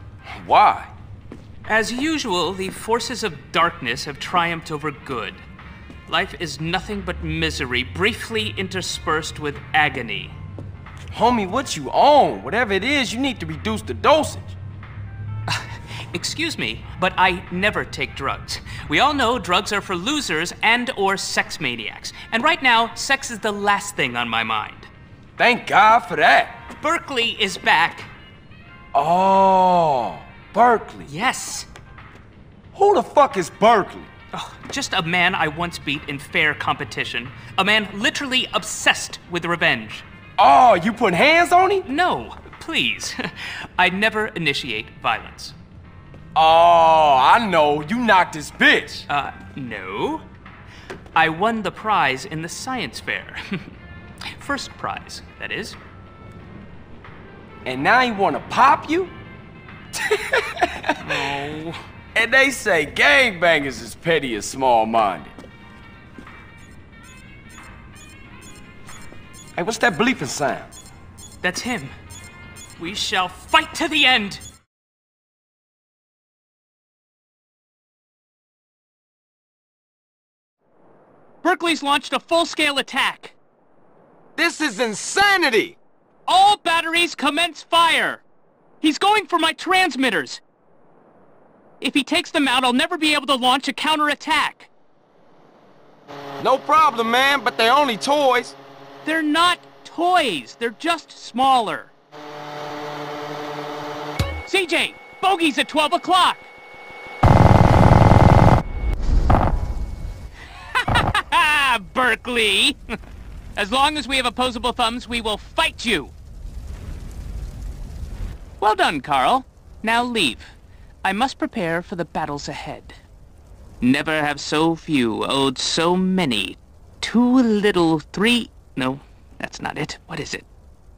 Why? As usual, the forces of darkness have triumphed over good. Life is nothing but misery, briefly interspersed with agony. Homie, what you on? Whatever it is, you need to reduce the dosage. Excuse me, but I never take drugs. We all know drugs are for losers and or sex maniacs. And right now, sex is the last thing on my mind. Thank God for that. Berkley is back. Oh, Berkley. Yes. Who the fuck is Berkley? Oh, just a man I once beat in fair competition. A man literally obsessed with revenge. Oh, you putting hands on him? No, please. I never initiate violence. Oh, I know. You knocked this bitch. Uh, no. I won the prize in the science fair. First prize, that is. And now he wanna pop you? Oh. And they say gangbangers is petty and small-minded. Hey, what's that bleeping sound? That's him. We shall fight to the end! Berkley's launched a full-scale attack. This is insanity! All batteries commence fire! He's going for my transmitters! If he takes them out, I'll never be able to launch a counterattack. No problem, man, but they're only toys. They're not toys, they're just smaller. CJ, bogey's at 12 o'clock! Berkley! As long as we have opposable thumbs, we will fight you! Well done, Carl. Now leave. I must prepare for the battles ahead. Never have so few owed so many. Too little, three... No, that's not it. What is it?